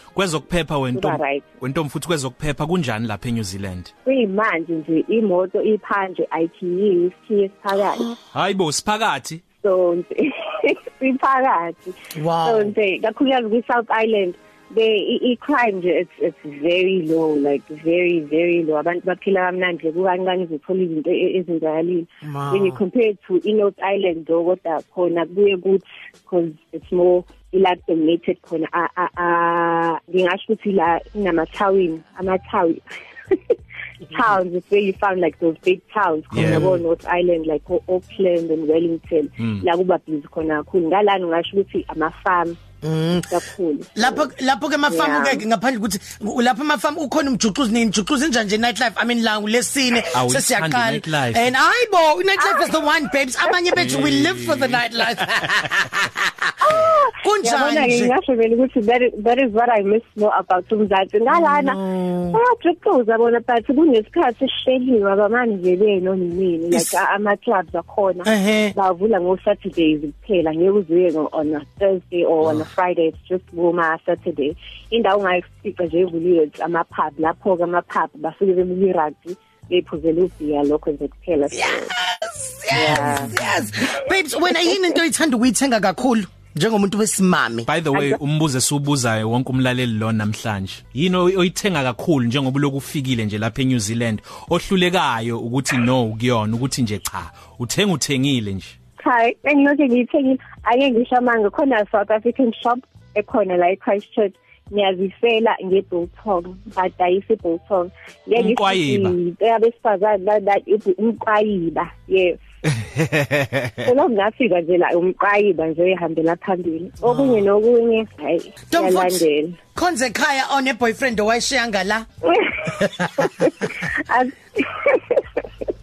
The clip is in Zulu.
kwezokuphepha Kuba wentombi right. wentombi futhi kwezokuphepha kunjani lapha eNew Zealand kuyimanje nje imoto iphandle E, ayithiyiwe isithiye esiphakathi hayibo siphakathi so nje siphakathi Wow. so nje kakhulukazi kwi-south island they i- i-crime nje it's, it's very low like very very low abantu baphila kamnandi nje kukancane zithola izinto e- ezenzakalile Wow. when you compare to i-north island though kodwa khona kuye kuthi because it's more i-lab dominated khona A- a- a- ah, ngingasho ukuthi la kunamatawini amatawi towns is where you found like those big towns khona Yeah. ko North Island like o- Auckland and Wellington la kuba busy khona kakhulu ngalani ngasho ukuthi ama farm kakhulu lapho lapho ke mafamu Yeah. ke ngaphandle ukuthi lapho mafamu ukhona umjuxuzi nini juxuzi njani nje night life i mean la lesine Awu, sesiyaqala ithandi nightlife. and ayibo night life is the one babes abanye bethu we live for the night life yabona kunjani ke nje ngasho vele ukuthi that is- that is what I miss more about umzansi ngalana bayadriktoza bona but kunesikhathi esihleliwe abamani nje beno nini Is- like a- ama clubs akhona Ehhe. bavula ngo Saturdays kuphela ngeke uzuye ngo- on a Thursday or Ah. on a Friday it's just goma Saturday indawo ungayifica nje evuliwe it's ama pub lapho ke ama pub basuke bebuka rugby bephuzela ubhiya lokho nje kuphela so yes yes babes wena yini into oyithanda ukuyithenga kakhulu njengomuntu wesimame by the way umbuzo esiwubuzayo wonke umlaleli lo namhlanje yini oy- oyithenga kakhulu njengoba lokufikile nje lapha eNew Zealand ohlulekayo ukuthi no kuyona ukuthi nje cha uthenga uthengile nje Hi, engilokhu ngiyithengile. Ake ngisho manje khona a South African shop ekhona la eChristchurch. Ngiyazifela ngebiltong, badayisa ibiltong. Ngeke Umqwayiba. Yabesifazane la that ithi umqwayiba. Yes. Selo ngafika nje la umqwayiba nje ehambela phambili. Okunye nokunye hayi. Tom Yalandela. Fox konze ekhaya on a boyfriend owayishiya ngala As-